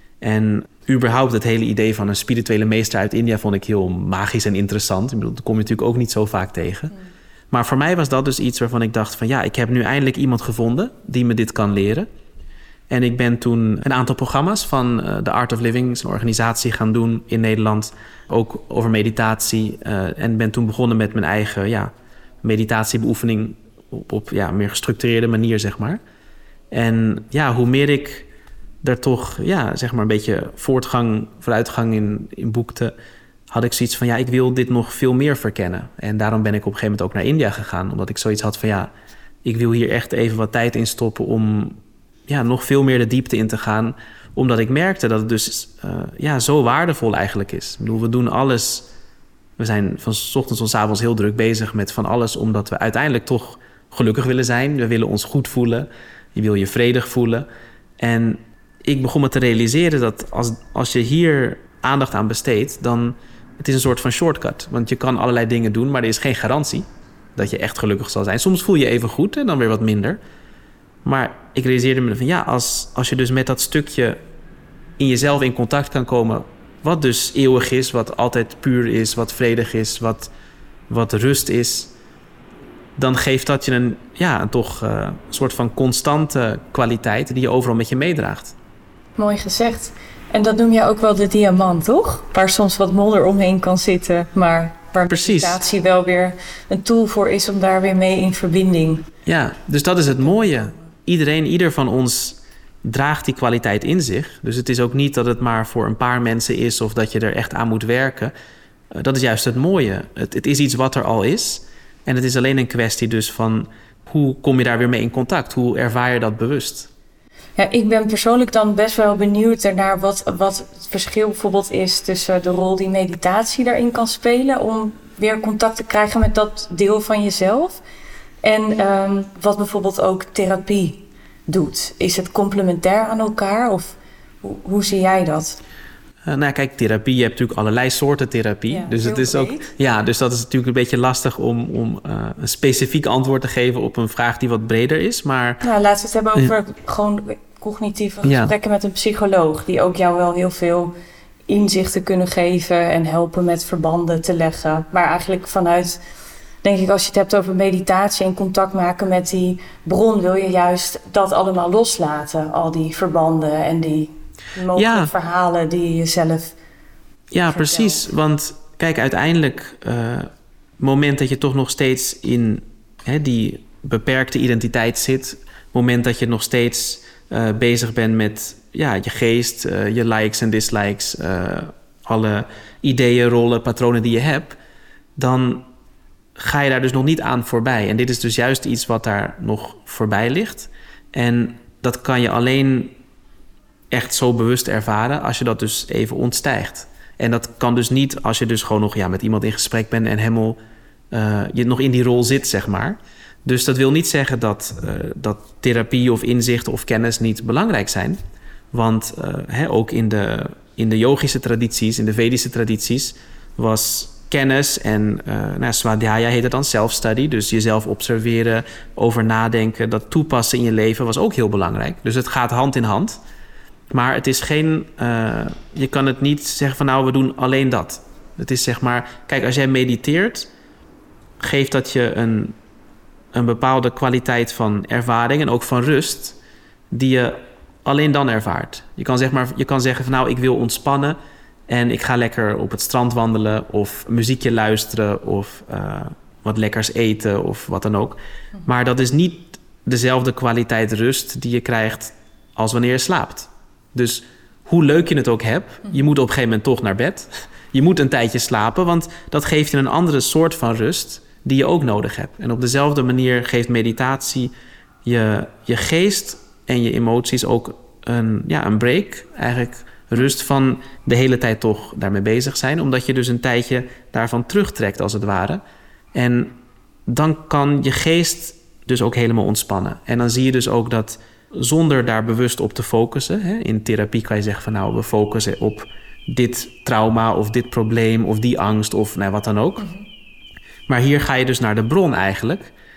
En überhaupt het hele idee van een spirituele meester uit India vond ik heel magisch en interessant. Ik bedoel, dat kom je natuurlijk ook niet zo vaak tegen. Maar voor mij was dat dus iets waarvan ik dacht van ja, ik heb nu eindelijk iemand gevonden die me dit kan leren. En ik ben toen een aantal programma's van uh, The Art of Living, een organisatie, gaan doen in Nederland. Ook over meditatie. Uh, en ben toen begonnen met mijn eigen ja, meditatiebeoefening op, op ja, meer gestructureerde manier, zeg maar. En ja, hoe meer ik daar toch ja, zeg maar een beetje voortgang, vooruitgang in, in boekte, had ik zoiets van ja, ik wil dit nog veel meer verkennen. En daarom ben ik op een gegeven moment ook naar India gegaan. Omdat ik zoiets had van ja, ik wil hier echt even wat tijd in stoppen om ja, nog veel meer de diepte in te gaan. Omdat ik merkte dat het dus uh, ja, zo waardevol eigenlijk is. Ik bedoel, we doen alles. We zijn van s ochtends tot s avonds heel druk bezig met van alles, omdat we uiteindelijk toch gelukkig willen zijn. We willen ons goed voelen. Je wil je vredig voelen. En ik begon me te realiseren dat als, als je hier aandacht aan besteedt, dan het is een soort van shortcut. Want je kan allerlei dingen doen, maar er is geen garantie dat je echt gelukkig zal zijn. Soms voel je even goed en dan weer wat minder. Maar ik realiseerde me van ja, als, als je dus met dat stukje in jezelf in contact kan komen, wat dus eeuwig is, wat altijd puur is, wat vredig is, wat, wat rust is, dan geeft dat je een, ja, een toch uh, soort van constante kwaliteit die je overal met je meedraagt. Mooi gezegd. En dat noem je ook wel de diamant, toch? Waar soms wat modder omheen kan zitten, maar waar Precies. meditatie wel weer een tool voor is om daar weer mee in verbinding. Ja, dus dat is het mooie. Iedereen, ieder van ons draagt die kwaliteit in zich. Dus het is ook niet dat het maar voor een paar mensen is of dat je er echt aan moet werken. Eh, dat is juist het mooie. Het, het is iets wat er al is. En het is alleen een kwestie dus van hoe kom je daar weer mee in contact? Hoe ervaar je dat bewust? Ja, ik ben persoonlijk dan best wel benieuwd naar wat, wat het verschil bijvoorbeeld is tussen de rol die meditatie daarin kan spelen om weer contact te krijgen met dat deel van jezelf. En ehm, wat bijvoorbeeld ook therapie doet. Is het complementair aan elkaar of hoe, hoe zie jij dat? Uh, nou, kijk, therapie, je hebt natuurlijk allerlei soorten therapie. dus het is ook. Ja, dus dat is natuurlijk een beetje lastig om, om uh, een specifiek antwoord te geven op een vraag die wat breder is. Maar. Nou, laten we het hebben over gewoon cognitieve gesprekken met een psycholoog, die ook jou wel heel veel inzichten kunnen geven en helpen met verbanden te leggen. Maar eigenlijk vanuit, denk ik, als je het hebt over meditatie en contact maken met die bron, wil je juist dat allemaal loslaten. Al die verbanden en die mogelijke ja. verhalen die je jezelf. Ja, precies. Want kijk, uiteindelijk, uh, moment dat je toch nog steeds in hè, die beperkte identiteit zit, moment dat je nog steeds uh, bezig bent met ja, je geest, uh, je likes en dislikes, alle ideeën, rollen, patronen die je hebt, dan ga je daar dus nog niet aan voorbij. En dit is dus juist iets wat daar nog voorbij ligt. En dat kan je alleen echt zo bewust ervaren als je dat dus even ontstijgt. En dat kan dus niet als je dus gewoon nog ja, met iemand in gesprek bent en helemaal uh, je nog in die rol zit, zeg maar. Dus dat wil niet zeggen dat, uh, dat therapie of inzichten of kennis niet belangrijk zijn. Want uh, hè, ook in de, in de yogische tradities, in de Vedische tradities, was kennis en uh, swadhyaya heet het dan self-study. Dus jezelf observeren, over nadenken, dat toepassen in je leven was ook heel belangrijk. Dus het gaat hand in hand. Maar het is geen, uh, je kan het niet zeggen van nou we doen alleen dat. Het is zeg maar, kijk als jij mediteert, geeft dat je een een bepaalde kwaliteit van ervaring en ook van rust die je alleen dan ervaart. Je kan, zeg maar, je kan zeggen van nou, ik wil ontspannen en ik ga lekker op het strand wandelen of muziekje luisteren of uh, wat lekkers eten of wat dan ook. Maar dat is niet dezelfde kwaliteit rust die je krijgt als wanneer je slaapt. Dus hoe leuk je het ook hebt, je moet op een gegeven moment toch naar bed. Je moet een tijdje slapen, want dat geeft je een andere soort van rust die je ook nodig hebt. En op dezelfde manier geeft meditatie je, je geest en je emoties ook een, ja, een break. Eigenlijk rust van de hele tijd toch daarmee bezig zijn. Omdat je dus een tijdje daarvan terugtrekt als het ware. En dan kan je geest dus ook helemaal ontspannen. En dan zie je dus ook dat zonder daar bewust op te focussen. Hè, in therapie kan je zeggen van nou, we focussen op dit trauma of dit probleem of die angst of nou, wat dan ook. Mhm. Maar hier ga je dus naar de bron eigenlijk.